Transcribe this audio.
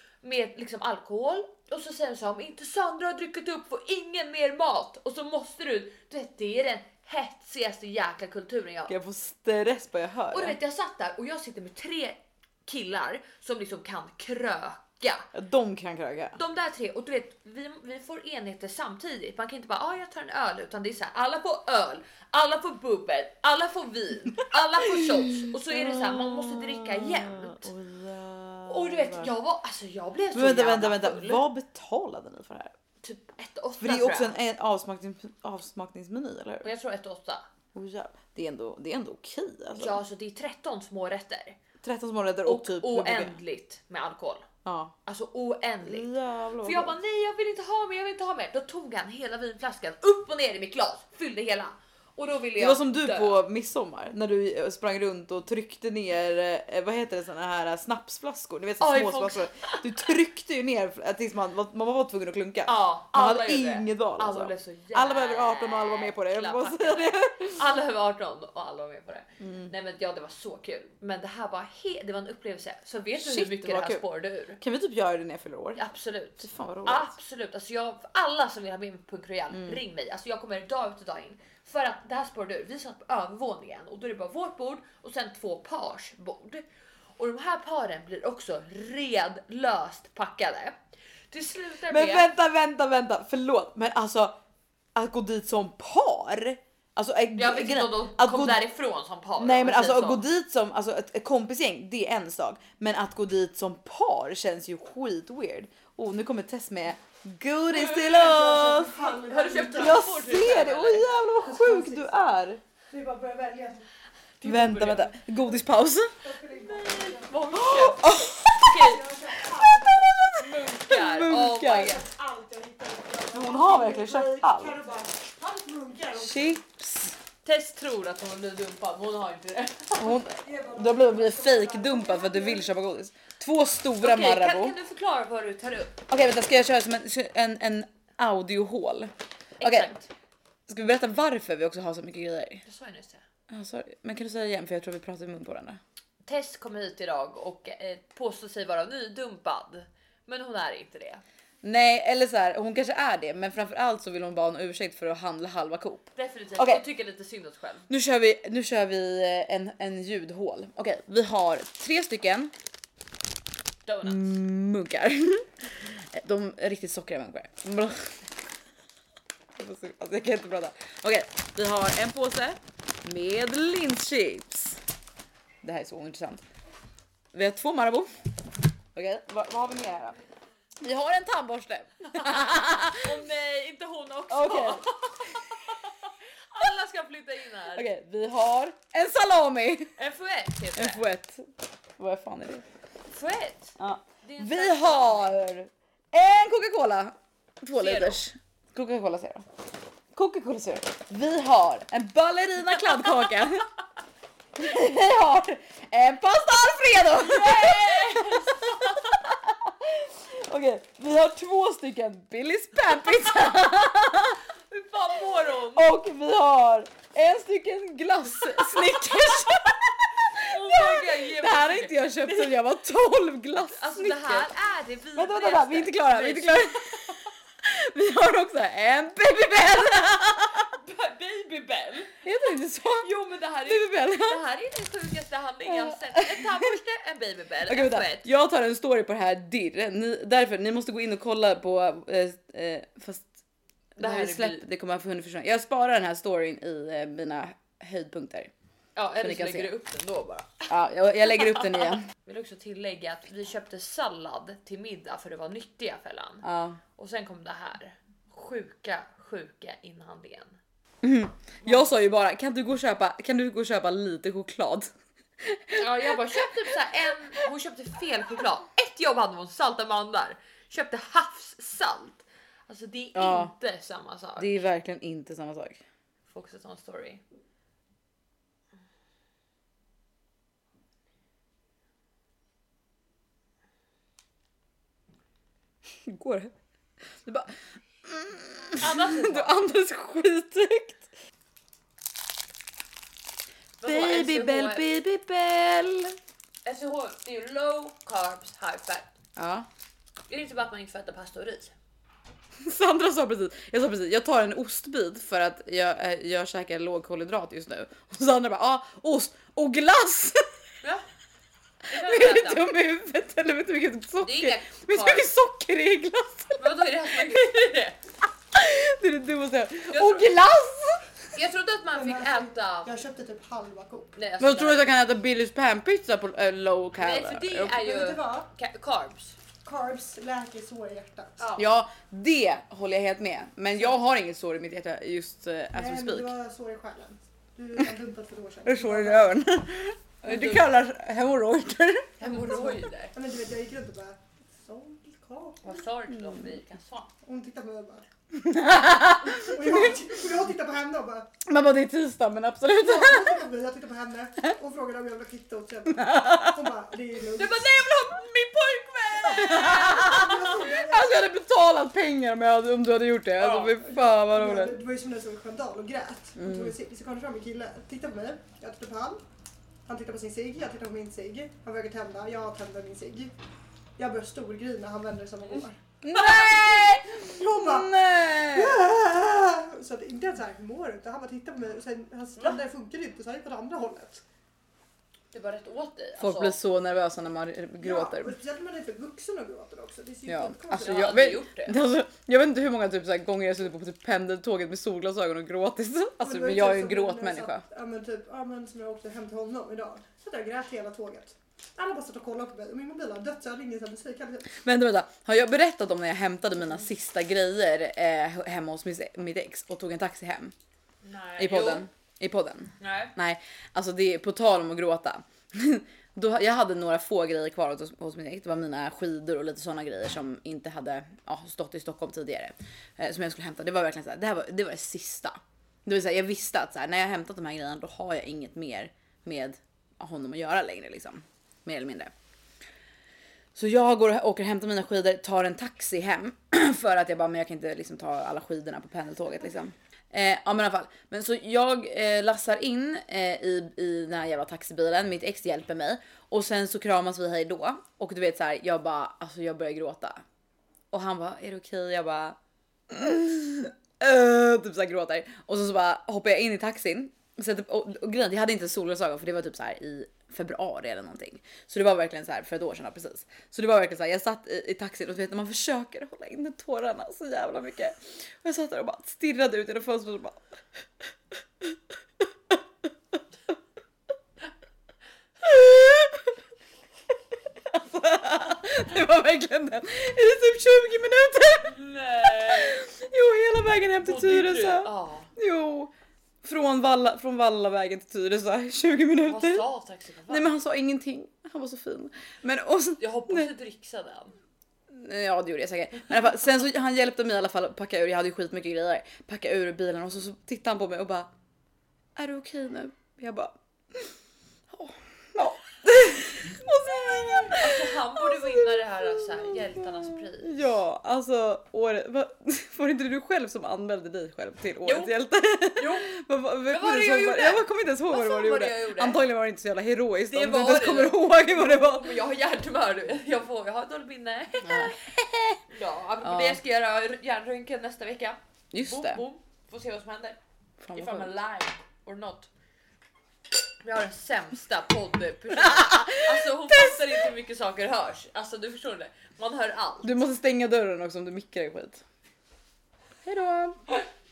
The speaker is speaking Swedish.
med liksom alkohol och så säger de så här, om inte Sandra har druckit upp får ingen mer mat och så måste du, du vet, det är den hetsigaste jäkla kulturen jag Jag får stress bara jag hör och du det. vet jag satt där och jag sitter med tre killar som liksom kan kröka. Ja, De kan kröka. De där tre och du vet vi, vi får enheter samtidigt. Man kan inte bara ah, jag tar en öl utan det är så här alla får öl, alla får bubbel, alla får vin, alla får shots och så är det så här man måste dricka Ah, jämt. Oh, Och du vet jag var alltså jag blev så Men vänta, vänta, jävla vänta. full. Vad betalade ni för det här? Typ 1 8 För det är också en, en avsmakning, avsmakningsmeny, eller hur? Jag tror 1 8. Oh, jävlar. det är ändå, det är ändå okej alltså. Ja alltså det är 13 små rätter 13 smårätter och, och typ... oändligt med alkohol. Ja. Alltså oändligt. Jävlar vad För jag gott. bara nej jag vill inte ha mer, jag vill inte ha mer. Då tog han hela vinflaskan upp och ner i mitt glas, fyllde hela. Och då ville jag Det var som du dö. på midsommar när du eh, sprang runt och tryckte ner, eh, vad heter det, såna här eh, snapsflaskor. Ni vet så Ja, i små folk- flaskor. Du tryckte ju ner f- tills man, var- man var tvungen att klunka. Ja, man alla hade gjorde det. inget val Alla alltså. blev så jävla Alla var över 18 och alla var med på det. Jag vill bara säga det. Alla över 18 och alla var med på det. Mm. Nej men ja det var så kul. Men det här var, he- det var en upplevelse. Så vet du Shit, hur mycket det det, var här kul. spårade ur? Kan vi typ göra det när jag fyller år? Absolut. Fy fan vad roligt. Mm. Absolut. Alltså jag, alla som vill ha med mig på Punk Royal, ring mig. Alltså jag kommer dag ut och dag in. För att det här spårade ur. Vi satt på övervåningen och då är det bara vårt bord och sen två pars bord. Och de här paren blir också redlöst packade. Det slutar Men med... vänta, vänta, vänta. Förlåt, men alltså att gå dit som par. Alltså, äh, Jag vet inte grejen- om de att kom gå- därifrån som par. Nej men alltså att gå god... dit som alltså ett, ett kompisgäng, det är en sak. Men att gå dit som par känns ju skit weird. Oh, nu kommer Tess med godis till oss. Har du köpt Jag ser det! Oj jävlar vad sjuk du är! Typ Det är bara att börja välja. Vänta, vänta. Godispaus. Vad har vi köpt? Jag Okej, har köpt munkar. Oh my Munkar. god. allt jag hittar. Hon har verkligen köpt allt. Kan du bara, allt munkar. och- Chips. Tess tror att hon blir dumpad men hon har inte det. Hon, det är bara- du har blivit- blivit fejkdumpad för att du vill köpa godis. Två stora Okej, kan, Marabou. kan Okej du förklara vad du tar upp? vänta ska jag köra som en, en, en audiohål? Okej. Exakt. Ska vi berätta varför vi också har så mycket grejer? Jag sa ju nyss det. Ah, sorry. Men kan du säga igen för jag tror vi pratar i mun på varandra. Tess kom hit idag och eh, påstår sig vara nydumpad. Men hon är inte det. Nej eller så här, hon kanske är det men framförallt så vill hon bara ha en ursäkt för att handla halva Coop. Definitivt. Okej. Hon tycker lite synd om sig själv. Nu kör vi, nu kör vi eh, en, en ljudhål. Okej vi har tre stycken Donuts. Mm. munkar. De är riktigt sockriga munkar. Bra. Alltså, jag kan inte prata. Okej, vi har en påse med linschips. Det här är så ointressant. Vi har två Marabou. Okej, vad, vad har vi mer här då? Vi har en tandborste. Åh nej, inte hon också. Okej, Alla ska flytta in här. okej, vi har en salami. En fouette heter En det. fouett. Vad fan är det? Fouette? Ja. Det är en Vi slags- har en Coca-Cola. Två Zero. liters. Coca-Cola Zero. Coca-Cola Zero. Vi har en ballerina kladdkaka. Vi har en pasta alfredo. Okej, vi har två stycken Billys panpizza Hur fan mår hon? Oh och vi har en stycken glass Snickers. Oh my God, ge mig Det här har mycket. inte jag köpt sedan jag var 12 glass Alltså det Snickers. här är det vidrigaste. Vänta, vänta, vänta, vi är inte klara, vi är inte klara. Vi har också en babybell! Babybell? Heter det inte så? Jo men det här är Babybell. det här är den sjukaste handlingen jag har sett. En tandborste, en babybell, Okej en vänta, fouette. jag tar en story på det här dirr. Ni, därför, ni måste gå in och kolla på... Eh, eh, fast det här här är är släpp, bi- det kommer jag få hunnit försvinna. Jag sparar den här storyn i eh, mina höjdpunkter. Ja ni eller så kan lägger se. du upp den då bara. Ja, jag, jag lägger upp den igen. Vill också tillägga att vi köpte sallad till middag för det var nyttiga fällan. Ja. Och sen kom det här. Sjuka, sjuka inhandlingen. Jag sa ju bara kan du gå och köpa, kan du gå och köpa lite choklad? Ja, jag bara köpte typ så här en. Hon köpte fel choklad. Ett jobb hade hon salta mandlar. Köpte havssalt. Alltså det är Ja. inte samma sak. Det är verkligen inte samma sak. Får också ta en story. Hur går det? Du bara Annars är det Du bara- andas skithögt. Vadå, Baby SUH? bell, baby bell. SUH det är ju low carbs high fat. Ja. Det är inte bara att man inte får äta pasta och ris. Sandra sa precis, jag sa precis, jag tar en ostbit för att jag, eh, jag käkar lågkolhydrat just nu. Och Sandra bara, ah, ost och glass! Ja. Det kan Är vi du äta. dum i huvudet eller vet du vilket Det är inga socker? Vet du hur mycket socker det är i glassen? Vadå är det här som är Det är det dummaste jag hört. Jag Och tror- glass! Jag trodde att man fick äta... Jag köpte typ halva Coop. Nej, alltså Men jag tror att där- jag kan äta Billys panpizza på eh, low carb. Nej för det är Vet du ju vad? ca- carbs. Carbs läker sår i hjärtat. Ja. Ja, det håller jag helt med. Men jag har inget sår i mitt hjärta just uh, as we Nej, men du speak. har sår i själen. Du har dumpat för ett år sedan. Jag har sår i röven. Det kallas hemorrojder. Hemorrojder. Ja, Men du vet, jag gick runt och bara... Såld kaka. Vad sorgligt om vi kan svara. Hon tittade på mig och bara... Och jag, och jag tittade på henne och bara... Man bara det är tisdag men absolut. Ja, hon tittade på mig, jag tittade på henne. Hon frågade om jag ville ha kvitto. och så jag bara- Hon bara, det är lugnt. Du bara nej jag vill ha min pojkvän! Alltså jag hade betalat pengar om, jag hade, om du hade gjort det. Alltså fy fan vad Men roligt. Det var ju som när jag såg Sköndal och grät. Mm. Mm. Tog en cigg. så kom det fram en kille, tittade på mig, jag tittade på han. Han tittade på sin cigg, jag tittade på min cigg. Han vägrade tända, jag tände min cigg. Jag började storgrina, han vände sig om och går. Nej! Hon bara Nej! "Aah!" Så att inte ens så här, hur mår du? Utan han bara tittade på mig och sen hans tänder funkade inte så han gick åt andra hållet. Det var rätt åt dig. alltså. Folk blir så nervösa när man gråter. Ja, och speciellt när man är för vuxen och gråter också. Det ser ju Ja, jättekonstigt alltså Jag ut. har jag aldrig vet, gjort det. alltså, jag vet inte hur många typ, så här, gånger jag suttit på typ, pendeltåget med solglasögon och gråtit. Alltså, det var men ju jag typ är ju en som när jag gråtmänniska. satt- Ja men typ, ja men som jag åkte hem till honom idag. Så att jag grät hela tåget. Alla bara satt och kollade på mig och min mobil har dött så jag hade ingen sån här musik. Jag hade- Vänta, vänta. Har jag berättat om när jag hämtade mina sista grejer eh, hemma hos mis- mitt ex och tog en taxi hem? Nej. I podden? I podden? Eh, Jo, nej. Nej, alltså det är på tal om att gråta. Då, jag hade några få grejer kvar hos, hos min ex. Det var mina skidor och lite sådana grejer som inte hade ja, stått i Stockholm tidigare. Eh, som jag skulle hämta. Det var verkligen så här, det här var det, var det sista. Det vill säga, jag visste att så här, när jag hämtat de här grejerna då har jag inget mer med honom att göra längre. Liksom. Mer eller mindre. Så jag går och åker och hämtar mina skidor, tar en taxi hem för att jag bara, men jag kan inte liksom ta alla skidorna på pendeltåget liksom. Eh, ja men i alla fall. Men så jag eh, lassar in eh, i, i den här jävla taxibilen, mitt ex hjälper mig och sen så kramas vi hej då och du vet så här, jag bara, alltså jag börjar gråta. Och han bara, är det okej? Jag bara, "Eh", typ såhär gråter. Och så, så bara hoppar jag in i taxin. Så typ, och, och grejen, jag hade inte solglasögon för det var typ så här i februari eller någonting. Så det var verkligen så här för ett år sedan ja, precis. Så det var verkligen så här, jag satt i, i taxin och du vet när man försöker hålla inne tårarna så jävla mycket. Och jag satt där och bara stirrade ut genom fönstret och bara. Alltså, det var verkligen den i typ 20 minuter. Nej. Jo, hela vägen hem till Och det är du. Tyresö. Ja. Jo, från, Valla, från Vallavägen till Tyresö 20 Vad minuter. sa taxichauffören? Nej men han sa ingenting. Han var så fin. Men och sen, Jag hoppas Nej. att du dricksade den. ja det gjorde jag säkert. Men i alla fall, sen så han hjälpte mig i alla fall att packa ur. Jag hade ju skitmycket grejer. Packa ur bilen och så, så tittade han på mig och bara. Är du okej nu? Jag bara. "Ja." Ja. och så gick jag. Alltså, han borde vinna det här, så här hjältarnas pris. Ja, alltså året. va- Var det inte du själv som anmälde dig själv till årets Jo. hjälte? Jo, Vad var det var det jag gjorde? Jag kommer inte ens ihåg vad, Vad det fan var du var det gjorde. jag gjorde? Antagligen var det inte så jävla heroiskt Det om du var inte ens det. kommer ihåg vad det var. men jag har hjärtumör nu. Jag, får, jag har ett dåligt minne. Ja, apropå Ja. det jag ska göra hjärnröntgen nästa vecka. Just Boom, det. boom. Får se vad som händer. Fan, vad Ifall man sjukt. live or not. Vi har den sämsta poddpersonen. Alltså hon fattar inte hur mycket saker hörs. Alltså du förstår det. Man hör allt. Du måste stänga dörren också om du mickar i skit. Hejdå!